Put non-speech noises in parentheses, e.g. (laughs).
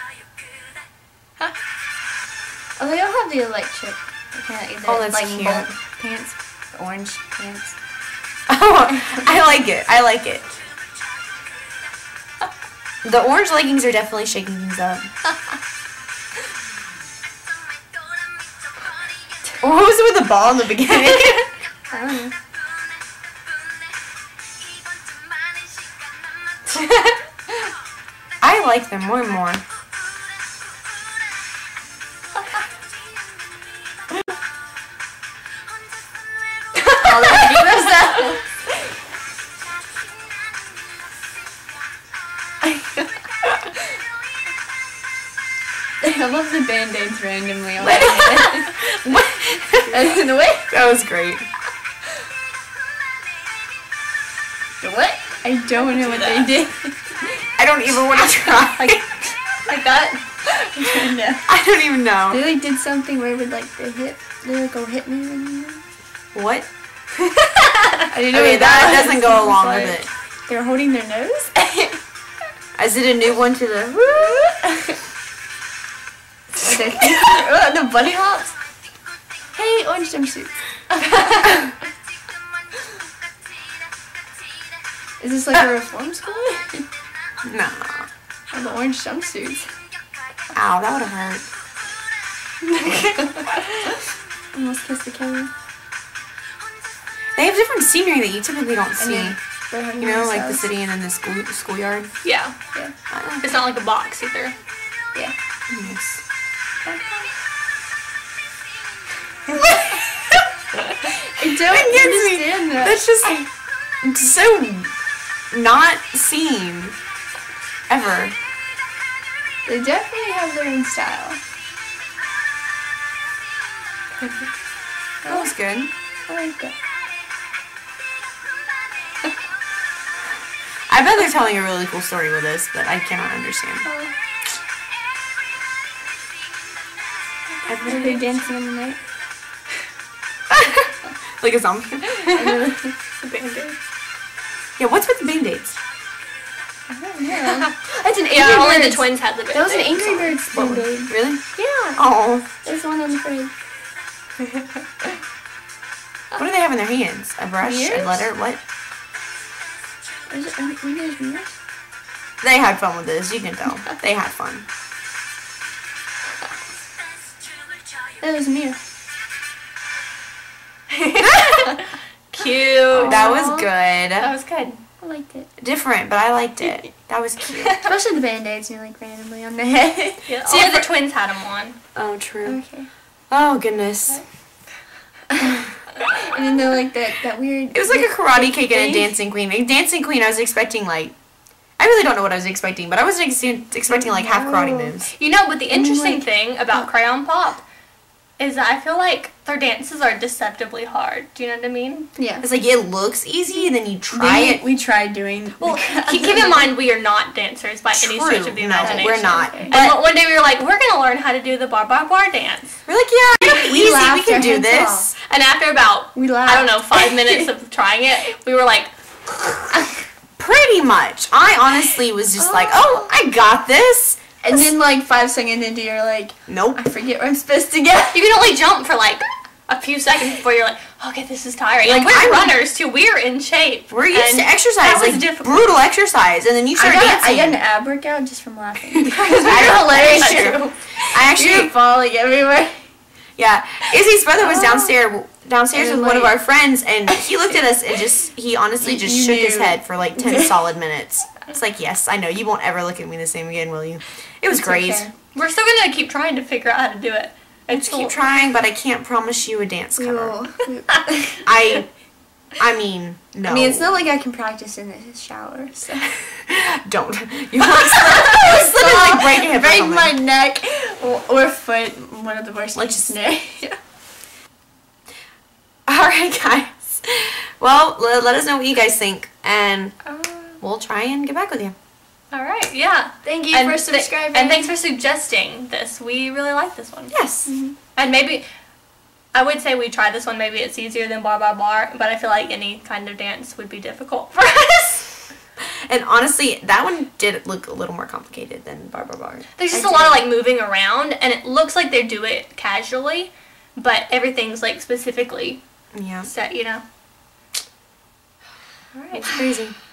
Oh, they don't have the electric. Kind of, Oh, that's like cute. pants, orange pants. (laughs) I like it. I like it. The orange leggings are definitely shaking things up. (laughs) What was it with the ball in the beginning? (laughs) I don't know. I like them more and more. I love the band-aids randomly on my head. In the way. That was great. What? I don't know what they did. I don't even want to try. Like that. no. I don't even know. They like did something where it would like they hit they would go hit me What? I didn't Okay, what that doesn't go along Sorry. with it. They're holding their nose. (laughs) Is it a new one to the? (laughs) (laughs) the, oh, the bunny hops. Hey, orange jumpsuit. Is this like a reform school? No. Or oh, the orange jumpsuits? Ow, that would have hurt. Almost kissed the camera. They have different scenery that you typically don't see. then they're You know, like the city and then the school schoolyard. Yeah. Yeah. I It's not like a box either. Yeah. this. I (laughs) don't It gets me. understand that. That's just so not seen ever. They definitely have their own style. That was good. I like that. I bet they're telling a really cool story with this, but I cannot understand. Oh, I've are never they dancing in the night? (laughs) like a zombie. (laughs) The band-aid. yeah, what's with the band-aids? I don't know. (laughs) That's an Angry Yeah, only the twins had the That was an. Angry Birds band-aid. Really? Yeah. Oh, There's one on the fridge. what do they have in their hands? A brush? A letter? What? Is it, are we guys mirrors? They had fun with this. You can tell. (laughs) They had fun. That was a (laughs) mirror. cute. That was good. That was good. I liked it. Different, but I liked it. (laughs) That was cute. Especially the band-aids you like randomly on the head. Yeah, See, only if the twins had them on. Oh, true. Okay. Oh, goodness. And then they're like that that weird. It was like a karate kick and a dancing queen. Like, dancing queen, I was expecting, like, I really don't know what I was expecting, but I was ex- expecting, like, half karate moves. You know, but the interesting like- thing about Crayon Pop is that I feel like their dances are deceptively hard. Do you know what I mean? Yeah. It's like, it looks easy, and then you try Then it. We tried doing. Well, keep (laughs) keep in mind we are not dancers by any stretch of the No, imagination. we're not. Okay. And But one- one day we were like, we're gonna learn how to do the bar bar bar dance. we're like, yeah, We easy, we can do this. off. And after about We laughed. I don't know five (laughs) minutes of trying it, we were like, Pretty much. I honestly was just like, oh, oh I got this. And then like five seconds into, you're like, Nope. I forget what I'm supposed to get. you can only jump for like a few seconds before you're like, oh, okay, this is tiring. Like, Like, we're I'm- runners too. We're in shape. We're used to exercise, That was like difficult. brutal exercise, and then you I start got, I dancing. got an ab workout just from laughing. (laughs) I- hilarious. that's too. true. I actually, falling everywhere. Yeah. Izzy's brother was Oh. downstairs, downstairs with then, one of our friends, and (laughs) he looked at us and just, he honestly just shook his head for like ten solid minutes. It's like, yes, I know you won't ever look at me the same again, will you? It was It's great. okay. We're still gonna keep trying to figure out how to do it. It's Keep trying, but I can't promise you a dance cover. will. (laughs) I, I mean, no. I mean, it's not like I can practice in the shower. So. (laughs) Don't. You like slip, slip and like break break my neck or, foot. One of the worst Like case just- scenarios. (laughs) All right, guys. Well, let, us know what you guys think, and um, we'll try and get back with you. All right, yeah. Thank you And for subscribing. and thanks for suggesting this. We really like this one. Yes. Mm-hmm. And maybe I would say we try this one. Maybe it's easier than bar bar bar, but I feel like any kind of dance would be difficult (laughs) for us. And honestly, that one did look a little more complicated than Bar Bar. There's just I a lot of like moving around, and it looks like they do it casually, but everything's like specifically Yeah, set. You know. All right. it's crazy.